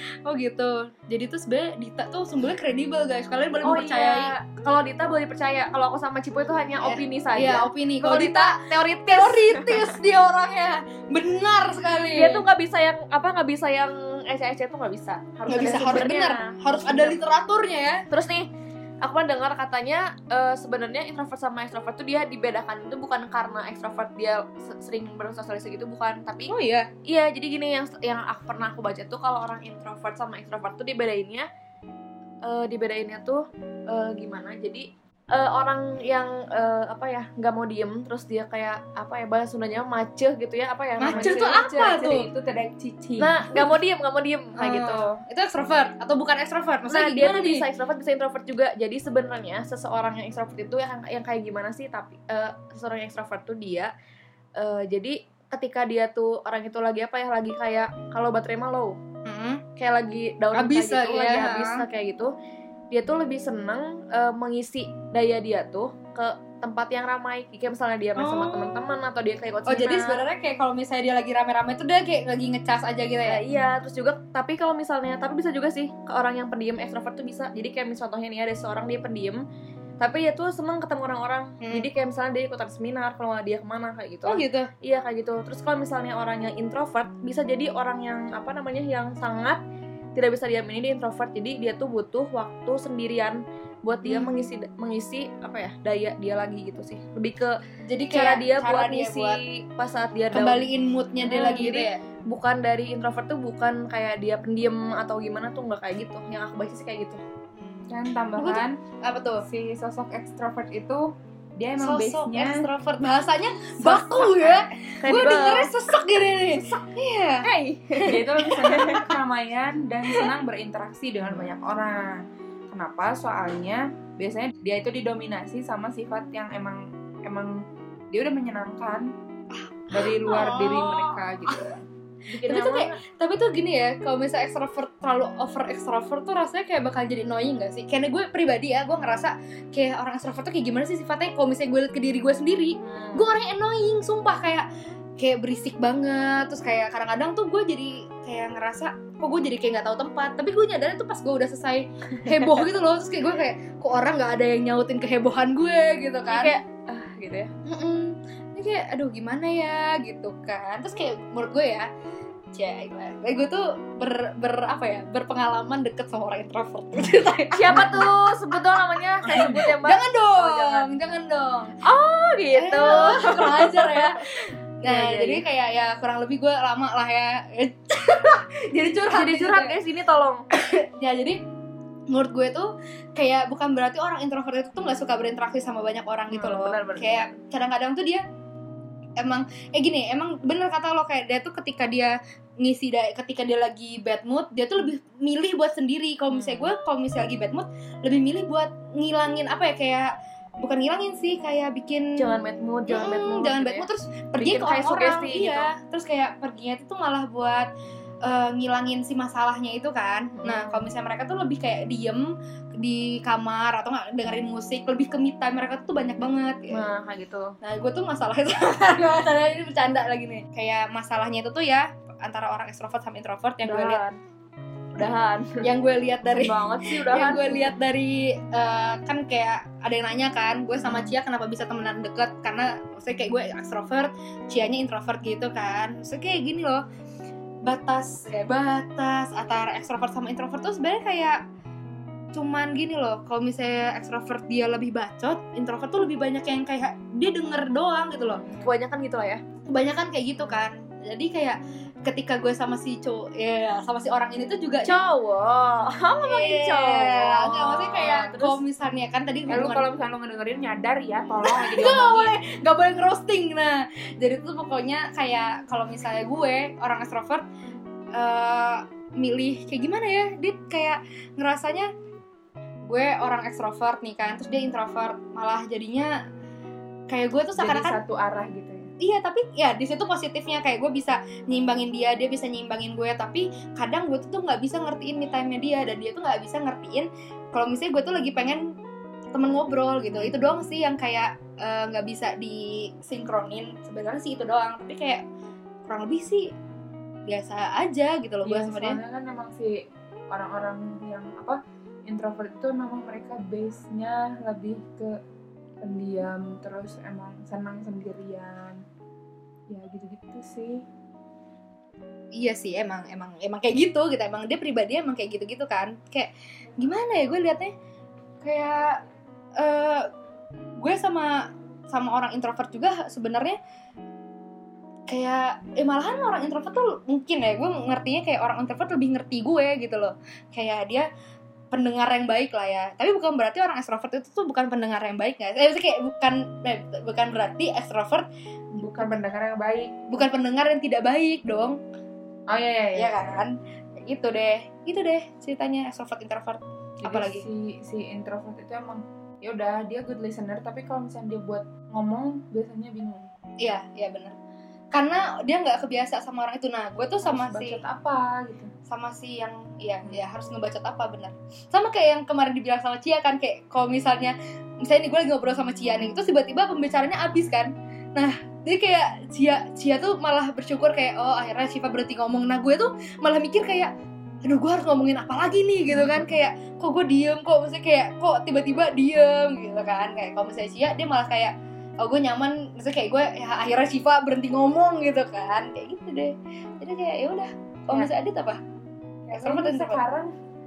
Oh gitu. Jadi tuh sebenarnya Dita tuh sumbernya kredibel guys. Kalian boleh Oh mempercayai. iya, kalau Dita boleh dipercaya. Kalau aku sama Cipo itu hanya Iya. opini saja. Iya, opini. Kalau Dita Dita teoritis. teoritis dia orangnya. Benar sekali. Dia tuh nggak bisa yang apa nggak bisa yang ece-ece tuh nggak bisa. Harus ada bisa harus benar. Harus ada literaturnya ya. Terus nih, aku pernah dengar katanya eh, sebenarnya introvert sama extrovert tuh dia dibedakan itu bukan karena extrovert dia se- sering bersosialisasi gitu bukan, tapi Oh iya. iya jadi gini yang yang aku pernah aku baca tuh kalau orang introvert sama extrovert tuh dibedainnya eh dibedainnya tuh eh, gimana? Jadi eh, orang yang eh, apa ya nggak mau diem terus dia kayak apa ya bahasa Sundanya maceh gitu ya apa ya? Maceh tuh apa tuh? itu tidak cici. Nah, nggak mau diem, nggak mau diem kayak gitu. Ah, Itu extrovert atau bukan extrovert? Maksudnya Nah, dia tuh bisa extrovert, bisa introvert juga. Jadi sebenarnya seseorang yang extrovert itu yang yang kayak gimana sih? Tapi eh, seseorang yang extrovert tuh dia eh, jadi ketika dia tuh orang itu lagi apa ya? Lagi kayak kalau baterai mah low. Mm-mm. kayak lagi down Habis kayak gitu, lagi lagi ya. habis kayak gitu dia tuh lebih seneng eh, mengisi daya dia tuh ke tempat yang ramai kayak misalnya dia main sama Oh. teman-teman atau dia kayak Oh jadi sebenarnya kayak kalau misalnya dia lagi rame-rame tuh dia kayak lagi ngecas aja gitu Ya, ya? iya, terus juga tapi kalau misalnya tapi bisa juga sih ke orang yang pendiam ekstrovert tuh bisa. Jadi kayak misalnya contohnya nih ada seorang dia pendiam tapi dia tuh seneng ketemu orang-orang. Hmm. Jadi kayak misalnya dia ikutan seminar, kalau dia ke mana kayak gitu. Oh gitu. Iya kayak gitu. Terus kalau misalnya orang yang introvert bisa jadi orang yang apa namanya yang sangat tidak bisa diam ini dia introvert. Jadi dia tuh butuh waktu sendirian buat dia Hmm. mengisi mengisi apa ya daya dia lagi gitu sih. Lebih ke Jadi cara kayak dia cara buat dia ngisi buat pas saat dia down. kembaliin moodnya dia Hmm, lagi gitu ya? bukan dari introvert tuh bukan kayak dia pendiam atau gimana tuh nggak kayak gitu yang aku baca sih kayak gitu Dan tambahan Apa tuh? si sosok ekstrovert itu dia emang Sosok base-nya extrovert bahasanya baku ya. Gue dengernya sesek gini nih. Iya. hey dia itu lebih senang keramaian dan senang berinteraksi dengan banyak orang. Kenapa? Soalnya biasanya dia itu didominasi sama sifat yang emang emang dia udah menyenangkan dari luar Oh. diri mereka gitu. Bikin Tapi tuh kayak tapi tuh gini ya, kalau misalnya extrovert terlalu over extrovert tuh rasanya kayak bakal jadi annoying gak sih? Karena gue pribadi ya, gue ngerasa kayak orang extrovert tuh kayak gimana sih sifatnya? Kalau misalnya gue liat ke diri gue sendiri Hmm. gue orang yang annoying sumpah. Kayak kayak berisik banget. Terus kayak kadang-kadang tuh gue jadi kayak ngerasa kok gue jadi kayak nggak tahu tempat? Tapi gue nyadar itu pas gue udah selesai heboh gitu loh. Terus kayak gue kayak kok orang nggak ada yang nyautin kehebohan gue gitu kan? kayak ah gitu ya. Mm-mm. Ini kayak aduh gimana ya? Gitu kan. Terus kayak menurut gue ya Cek, kayak gue tuh ber, ber apa ya berpengalaman deket sama orang introvert. Siapa tuh? Sebut dong namanya. Saya sebut ya mbak. Jangan dong Oh, jangan. jangan dong. Oh gitu. Eh, kurang ajar ya. Nah Iya, iya, jadi iya. kayak ya kurang lebih gue lama lah ya. Jadi curhat jadi gitu curhat ya. guys ini tolong. Ya jadi menurut gue tuh kayak bukan berarti orang introvert itu tuh nggak suka berinteraksi sama banyak orang gitu Hmm, loh. benar, benar. kayak kadang-kadang tuh dia emang eh gini emang bener kata lo kayak dia tuh ketika dia ngisi da- ketika dia lagi bad mood dia tuh lebih milih buat sendiri kalau misalnya Hmm. gue kalau misalnya lagi bad mood lebih milih buat ngilangin apa ya kayak bukan ngilangin sih kayak bikin jangan bad mood jangan bad mood jangan gitu bad ya. mood terus pergi Bikin ke orang-orang sugesti gitu. iya terus kayak perginya itu tuh malah buat eh, ngilangin si masalahnya itu kan nah Hmm. kalau misalnya mereka tuh lebih kayak diem di kamar atau nggak dengerin musik lebih ke time mereka tuh banyak banget ya. nah kayak gitu nah gue tuh masalahnya masalahnya ini bercanda lagi nih kayak masalahnya itu tuh ya antara orang ekstrovert sama introvert yang gue lihat. Udahan. Udahan. Yang gue lihat dari banget sih yang gue lihat dari eh, kan kayak ada yang nanya kan gue sama. Cia kenapa bisa temenan deket? Karena maksudnya kayak gue extrovert Cianya introvert gitu kan. Maksudnya kayak gini loh. Batas eh, batas antara extrovert sama introvert tuh sebenarnya kayak cuman gini loh. Kalau misalnya extrovert dia lebih bacot introvert tuh lebih banyak yang kayak dia denger doang gitu loh. Kebanyakan gitu lah ya. Kebanyakan kayak gitu kan jadi kayak ketika gue sama si cowok ya sama si orang ini tuh juga cowok. Ngomongin Iya, cowok. Enggak, maksudnya kayak terus? kalau misalnya kan tadi lu hubungan kalau misalnya lu ngedengerin nyadar ya, tolong lagi Gak diomongin. boleh, gak boleh ngerosting Nah, jadi tuh pokoknya kayak kalau misalnya gue, orang extrovert eh Milih kayak gimana ya Dia kayak ngerasanya Gue orang extrovert nih kan Terus dia introvert. Malah jadinya Kayak gue tuh seakan-akan satu arah gitu ya. Iya tapi ya di situ positifnya kayak gue bisa nyimbangin dia, dia bisa nyimbangin gue. Tapi kadang gue tuh nggak bisa ngertiin me time-nya dia dan dia tuh nggak bisa ngertiin kalau misalnya gue tuh lagi pengen temen ngobrol gitu. Itu doang sih yang kayak eh, nggak bisa disinkronin. Sebenarnya sih itu doang. Tapi kayak kurang lebih sih biasa aja gitu loh gue dia. soalnya kan emang si orang-orang yang apa introvert itu memang mereka base-nya lebih ke pendiam terus emang senang sendirian ya gitu-gitu sih Iya sih emang emang emang kayak gitu gitu. Emang dia pribadi emang kayak gitu-gitu kan. Kayak gimana ya gue liatnya kayak eh gue sama sama orang introvert juga sebenarnya kayak eh malahan orang introvert tuh mungkin ya gue ngertinya kayak orang introvert lebih ngerti gue gitu loh kayak dia pendengar yang baik lah ya. Tapi bukan berarti orang extrovert itu tuh bukan pendengar yang baik guys. Eh kayak bukan eh, bukan berarti extrovert bukan pendengar yang baik. bukan pendengar yang tidak baik dong. Oh iya iya, ya kan? Gitu deh. Itu deh ceritanya extrovert introvert. Jadi apalagi? si si introvert itu emang ya udah dia good listener tapi kalau misalnya dia buat ngomong biasanya bingung. Iya iya bener karena dia nggak kebiasa sama orang itu. Nah gue tuh sama Harus si apa gitu. sama si yang ya ya harus ngebacot apa bener. Sama kayak yang kemarin dibilang sama Cia kan kayak kalau misalnya misalnya nih gue lagi ngobrol sama Cia nih terus tiba-tiba pembicaranya habis kan. Nah jadi kayak Cia Cia tuh malah bersyukur kayak oh akhirnya Shiva berhenti ngomong. Nah gue tuh malah mikir kayak aduh gue harus ngomongin apa lagi nih? Gitu kan kayak kok gue diem? Kok maksudnya kayak kok tiba-tiba diem? Gitu kan kayak kalau misalnya Cia dia malah kayak oh gue nyaman maksudnya kayak gue ya akhirnya Shiva berhenti ngomong gitu kan kayak gitu deh jadi kayak ya udah kalau Ya. Adit apa Extrovert Kayaknya dan introvert. sekarang